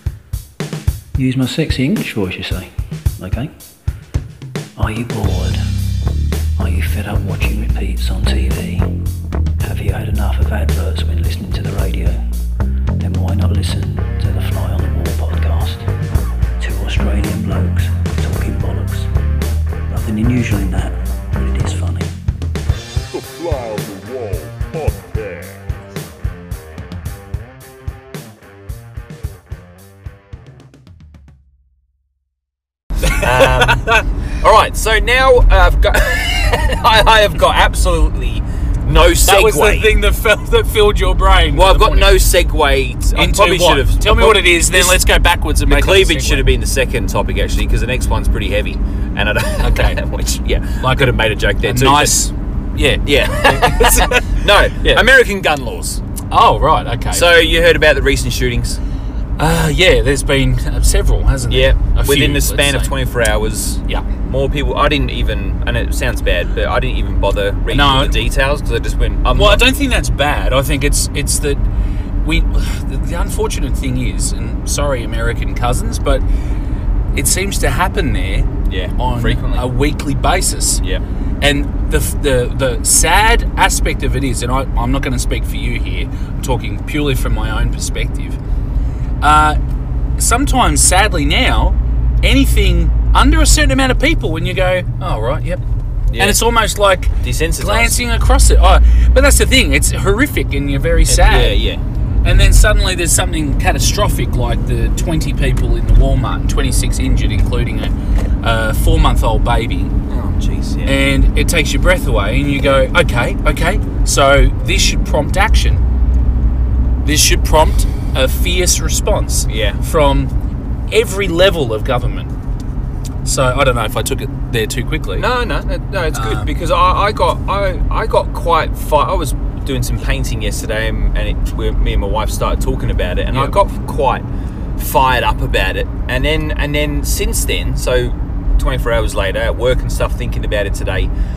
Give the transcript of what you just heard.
Use my sexy English voice, you say? Okay. Are you bored? Are you fed up watching repeats on TV? Have you had enough of adverts when listening to the radio? Then why not listen to the Fly on the Wall podcast? Two Australian blokes talking bollocks. Nothing unusual in that, but it is funny. The Fly on the Wall podcast. All right, so now I've got, I, I have got absolutely no segue. that was the thing that felt that filled your brain. Well, for I've the morning. got no segue. I Into probably what? should have. Tell I me prob- what it is, then this- let's go backwards and The make it a cleavage should segue. have been the second topic actually, because the next one's pretty heavy, and I don't. Okay. which yeah, I Like could a- have made a joke there a too. nice. Yeah. Yeah. no, Yeah. American gun laws. Oh right. Okay. So you heard about the recent shootings? uh, yeah, there's been uh, several, hasn't there? Yeah. A Within few, the let's span of say. 24 hours, Yeah. more people. I didn't even, and it sounds bad, but I didn't even bother reading No. the details because I just went. I'm Well, I not- don't think that's bad. I think it's it's that we. The, the unfortunate thing is, and sorry, American cousins, but it seems to happen there Yeah, on frequently. a weekly basis. Yeah. And the, f- the the sad aspect of it is, and I, I'm not going to speak for you here. I'm talking purely from my own perspective. Uh, sometimes, sadly, now anything under a certain amount of people, when you go, oh right, yep, Yeah. and it's almost like Desensitised. glancing across it. Oh, but that's the thing; it's horrific, and you're very sad. Yeah, yeah. And then suddenly there's something catastrophic, like the 20 people in the Walmart and 26 injured, including a, a four-month-old baby Oh, jeez. Yeah. and it takes your breath away and you go okay okay so this should prompt action this should prompt a fierce response Yeah. from every level of government so i don't know if i took it there too quickly No, no, no, no, it's good Um, because I, I got I, I got quite fi I was doing some painting yesterday, and and it, we, me and my wife started talking about it, and I Yeah. got quite fired up about it. And then and then since then, so 24 hours later at work and stuff, thinking about it today,